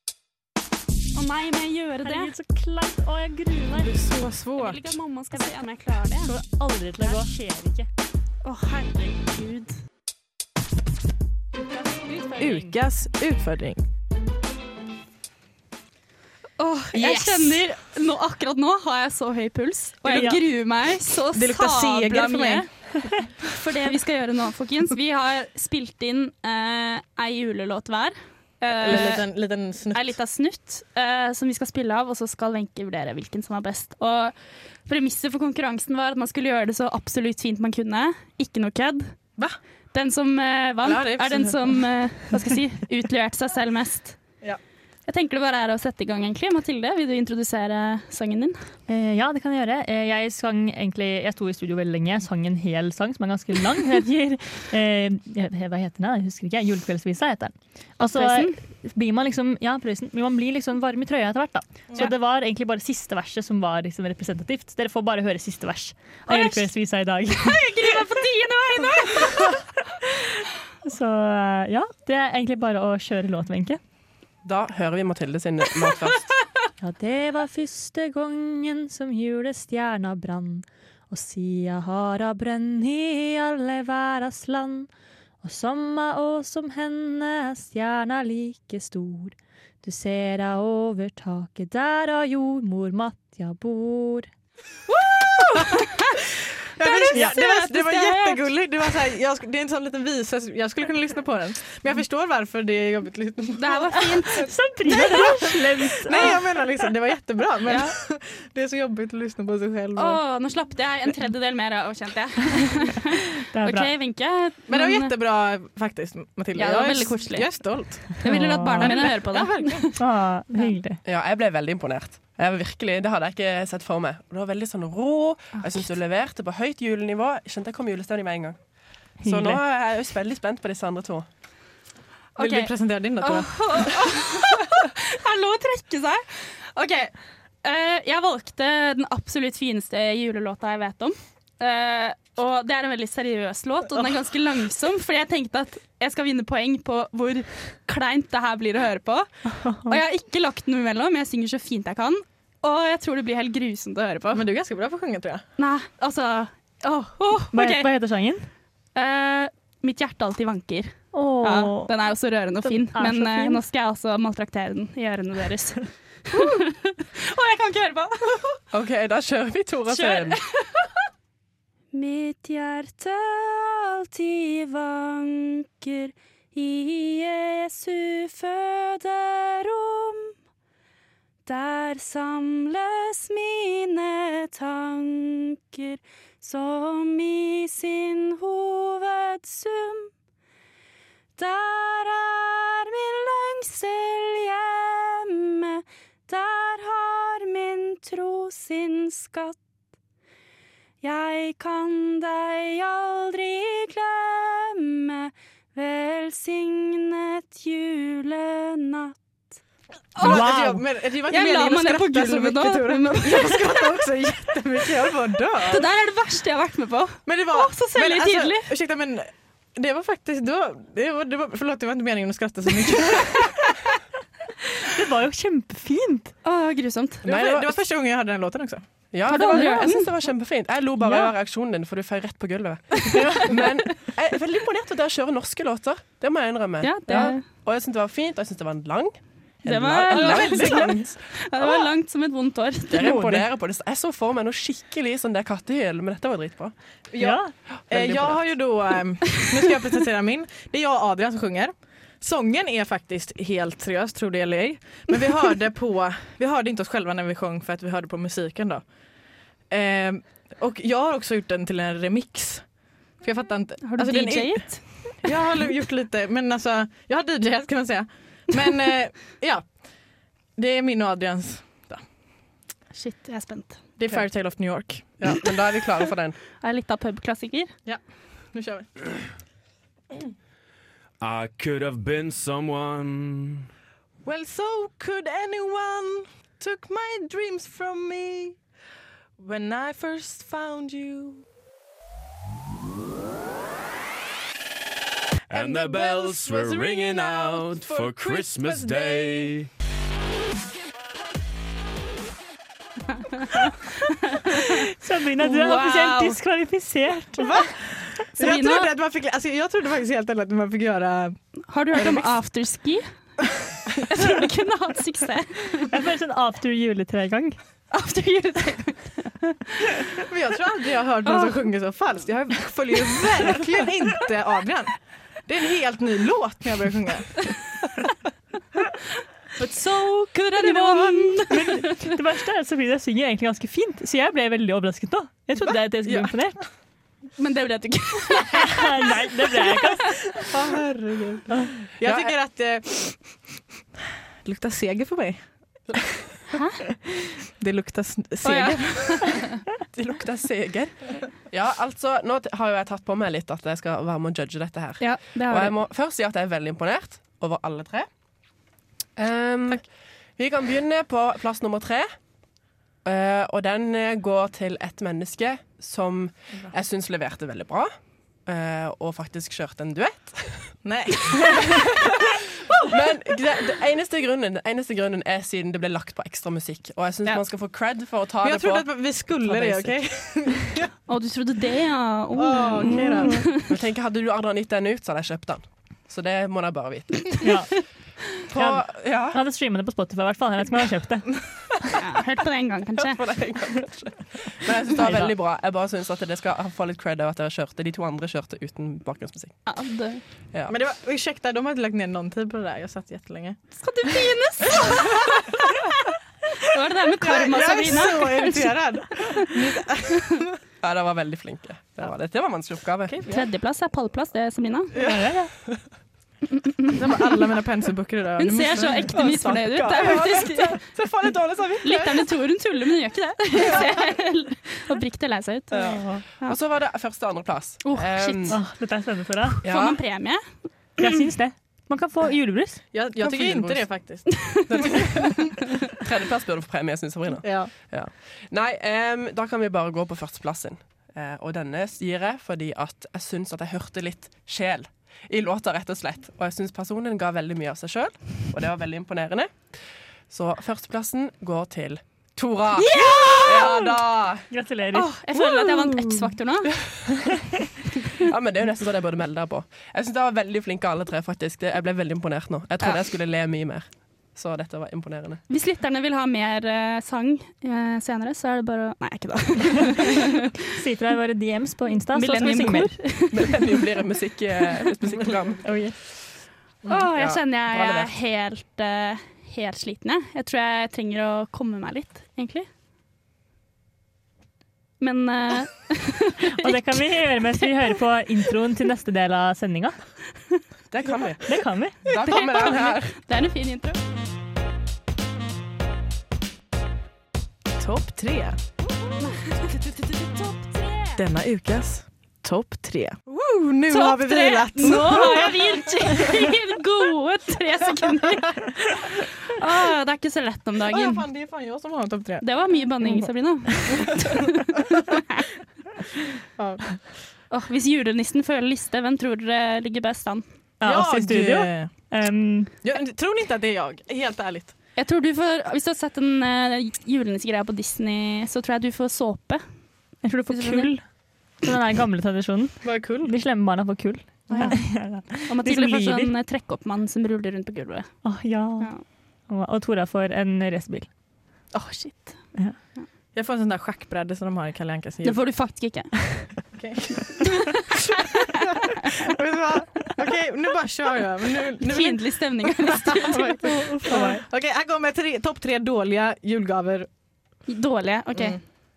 nei, må jeg gjøre det? så kleint. Å, jeg gruer meg. Det er så Jeg svårt. vil ikke at mamma skal se om jeg klarer det. kommer aldri til å gå. Det skjer ikke. Å, herregud. Ukas utfordring. Åh, jeg Yes! kjenner nå, Akkurat nå har jeg så høy puls, og jeg Ja. gruer meg så Det lukter seger sabla for mye. meg. For det vi skal gjøre nå, folkens Vi har spilt inn eh, ei julelåt hver. En Eh, liten, liten snutt. ei lita snutt eh, som vi skal spille av, og så skal Wenche vurdere hvilken som er best. Og Premisset for konkurransen var at man skulle gjøre det så absolutt fint man kunne. Ikke noe kødd. Hva? Den som eh, vant, Ja, det er er den som eh, hva skal jeg si, utleverte seg selv mest. Ja. Jeg tenker det bare er å sette i gang, egentlig. Mathilde, vil du introdusere sangen din? Eh, ja, det kan jeg gjøre. Eh, jeg sang egentlig Jeg sto i studio veldig lenge. Jeg sang en hel sang som er ganske lang. Den Heter, eh, jeg vet- hva heter den? Jeg husker ikke. 'Julekveldsvisa' heter den. Og så blir man liksom Ja, Prøysen. Men man blir liksom varm i trøya etter hvert, da. Så Ja. det var egentlig bare siste verset som var liksom representativt. Dere får bare høre siste vers av Æsj! 'Julekveldsvisa' i dag. Skriv meg på tiende vegne! Så eh, ja, det er egentlig bare å kjøre låt, Wenche. Da hører vi Mathilde sin låt først. Ja, det var første gangen som julestjerna brann. Og sia har hun brønn i alle verdens land. Og somma å som henne er stjerna like stor. Du ser ei over taket der av jordmor Matja bor. Ja, det, det ja, det, var, det var sötaste jag hört. jättegulligt. Det, var så här, jag, sk- det är en sån liten visa, så jag skulle kunna lyssna på den. Men jag förstår varför det är jobbigt att lyssna på. Det her var fint. Sabrina, det var slemt! Nej, jag menar liksom, det var jättebra, men det är så jobbigt att lyssna på sig själv. Å, nå slapp jeg en tredjedel mer av, kjente jeg. Det er OK, bra. Wenche. men det var men jättebra faktiskt, Matilda. Ja, det var jag, är, väldigt s- koselig. jag är stolt. Jeg ville latt barna mine høre på det. Ja, verkligen. Ah, hyggelig. Ja, jeg ble veldig imponert. Jeg var virkelig, Det hadde jeg ikke sett for meg. Og Det var veldig sånn rå. og Jeg syns du leverte på høyt julenivå. Jeg Skjønte jeg kom i julestemning med en gang. Så nå hyggelig. er jeg også veldig spent på disse andre to. Vill Okej. du presentera din då? Tora? Det er lov å trekke seg. OK. eh, jeg valgte den absolutt fineste julelåta jeg vet om. Eh, og det er en veldig seriøs låt, og den er ganske langsom, fordi jeg tenkte at jeg skal vinne poeng på hvor kleint det her blir å høre på. Og jeg har ikke lagt noe imellom, jeg synger så fint jeg kan. Og jeg tror det blir helt grusomt å høre på. Men du är ganska bra på att sjunga tror jag. Nei, altså åh, åh, Hva, OK. het- hva heter sangen? Eh, mitt hjerte alltid vanker. Åh. Ja, den er jo så rørende og Den fin, er men så eh, fin. nå skal jeg også maltraktere den i ørene deres. Å, jeg kan ikke høre på! OK, da kjører vi Tora Kjør. sin. Mitt hjerte alltid vanker i Jesu føderom. Der samles mine tanker som i sin hovedsum. Der er min lengsel hjemme, der har min tro sin skatt. Jeg kan deg aldri glemme, velsignet julenatt. Det var- Wow. alltså, jag- men det var inte Jag la meningen mig att ner på skratta så golvet mycket då. Tora. Jag skrattade också jättemycket, jag höll på att dö. Det der er det verste jeg har vært med på. Men det var... Å, så men selvhøytidelig! Alltså, ursäkta men det var faktiskt då, det var, det var, förlåt det var inte meningen att skratta så mycket. Det var jo kjempefint! Å, grusomt. Det var, Nei, det var- det var første gang jeg hørte den låten også. Ja, Har det du var, aldri hørt jeg den? syns det var kjempefint. Jeg lo bare Ja. av reaksjonen din, for du føy rett på gulvet. Men jeg er veldig imponert over at dere kjører norske låter. Det må jeg innrømme. Ja, det, Ja. Og jeg syns det var fint, og jeg syns det var en lang. En Det var lang- en lang langt. sekvens. Ja, det var langt som et vondt år. Dere imponerer på det. Jeg så for meg noe skikkelig sånn der kattehyl, men dette var dritbra. Ja. Eh, jag har ju då, ehm, nu ska jag presentera min. Det är jag och Adrian som sjunger. Sången är faktiskt helt seriös, tror det eller ej. Men vi hörde, på, vi hörde inte oss själva när vi sjöng för att vi hörde på musiken då. Ehm, och jag har också gjort den till en remix. För jeg fattar inte. Har du Alltså, Altså, den är- DJ-et? Jag har gjort lite, men alltså, jag har DJat kan man säga. Men eh, ja, det är min och Adrians. Shit, jeg er spent. Det är Fairytale of New York. Ja, men da er vi klare for den. Er jeg litt av pubklassiker? Nu kör vi. I could have been someone. Well, so could anyone took my dreams from me when I first found you. And the bells were ringing out for Christmas Day. Sabrina, du er Wow. offisielt diskvalifisert. Jag Sabina? trodde, att man fick, alltså, jag trodde faktiskt helt ärligt att man fick göra... Har du hørt om afterski? Jeg tror du kunne hatt suksess. Jeg føler sånn after juletregang. After jul. Men jag tror aldrig jag har hört någon som sjunger så falskt. Jag följer ju verkligen inte Adrian. Det är en helt ny låt när jag börjar sjunga. But so could anyone. Det verste er at Sabrina synger egentlig ganske fint, så jeg ble veldig overrasket nå. Jeg trodde at jeg skulle bli imponert. Eh, Men det ble det ikke. Nei, det ble jeg ikke. ass. Jag Ja, tycker att... Eh, luktar seger på mig. Det luktar s- seger. Det lukter seger. Ja, altså, nå t- har jo jeg tatt på meg litt at jeg skal være med og judge dette her. Ja, det Og jeg har du. må først si at jeg er veldig imponert over alle tre. Ehm, vi kan begynne på plass nummer tre. Eh, og den eh, går til et menneske som jeg syns leverte veldig bra. eh, og faktisk kjørte en duett. Nej. Men det, det eneste grunnen, den eneste grunnen er siden det ble lagt på ekstra musikk. Og jeg syns Ja. man skal få cred for å ta Men det jag på. trodde att vi skulle det, okej? Å, du trodde det, ja. Oh. Å. Åh, okej då. Men tenk, hadde du aldri gitt den ut, så hadde jeg kjøpt den. Så det må dere bare vite. Ja. På, ja. Jeg hadde streamet det på Spotify, i hvert fall. Jeg vet ikke om jeg hadde kjøpt det. Ja, hørt på det en gang, kanskje. for det en gang, kanskje. Men jeg syns det var veldig bra. Jeg bare synes at det skal få litt cred over at dere kjørte. De to andre kjørte uten bakgrunnsmusikk. Ja, det. Ja. Men det var, ursäkta, de har inte lagt ner någon tid på det där. Jag satt jättelänge. Skal du pines? Det var det der med karma, Sabrina. så irriterad. Ja, dere var veldig flinke. Det var, det. Det var en vanskelig oppgave. Tredjeplass er pallplass, det, Sabrina. Det var alla mina penselböcker idag. Hun ser så ekte misfornøyd ut. Det er faktisk, Så fan ett dårlig samvittighet. lytterne tror hun tuller, men hun gjør ikke det. Hun ser oppriktig lei seg ut. Og så var det første og andreplass. Åh, shit. Åh, dette er spennende for deg. ja. Får man premie? Jeg syns det. Man kan få julebrus. Jag, Kan jag få tycker inte julbord. det faktiskt. Tredjeplass burde få premie, syns Sabrina. Ja. Nei, em, da kan vi bare gå på førsteplassen. Eh, og denne gir jeg fordi at jeg syns at jeg hørte litt sjel i låta, rett og slett. Og jeg syns personen ga veldig mye av seg sjøl, og det var veldig imponerende. Så førsteplassen går til Tora. Ja da! Gratulerer. Åh, jeg føler at jeg vant X-faktor nå. Ja, men Det er jo nesten sånn jeg burde melde deg på. Jeg syns dere var veldig flinke alle tre, faktisk. Det- Jeg ble veldig imponert nå. Jeg trodde jeg skulle le mye mer. Så dette var imponerende. Hvis lytterne vil ha mer eh, sang eh, senere, så er det bare å Nei, ikke da. Si fra i våre DMs på Insta, så skal vi synge mer. Millennium-kor. Men det blir et musikk, eh, et musikkprogram. Mm. Oh, yes. Mm. Åh, jeg Ja, kjenner jeg, bra jeg er helt, eh, helt sliten, jeg. Jeg tror jeg trenger å komme meg litt, egentlig. Men eh, Og det kan vi gjøre mens vi hører på introen til neste del av sendinga. Det kan vi. Det kan vi. Da kommer den her. det er en fin intro. Topp tre. Denna ukas topp tre. Woo, nu har vi vilat. Nå har jeg hvilt i gode tre sekunder. Åh, det er ikke så lett om Åh, ja, dagen. fan, det är fan jag som har en topp tre. Det var mye banning, Sabrina. Ja. Åh, hvis julenissen føler liste, hvem tror dere ligger best an? Ja, oss i studio. det- Um, Ja, tror ni inte att det är jag? Helt ärligt. Jeg Jeg tror du får, Hvis du har sett den uh, julenissegreia på Disney, så tror jeg du får såpe. Jeg tror du får kull. Den der gamle tradisjonen. Hva er kull? De slemme barna får kull. Ja. Og som Mathilde Liksom får lyver. sånn eh, trekkoppmann som ruller rundt på gulvet. Åh, ja. Og Tora får en racerbil. Åh, shit. Jeg får en sånn der sjakkbräde som de har i Kalle Ankas jul. Det får du faktisk ikke. Vet du hva? Okej, nu bara kör jag. Men Nu, nu vill Fiendtlig stemning. Okej, här kommer tre, topp tre dåliga julgaver. Dårlige. OK. Mm.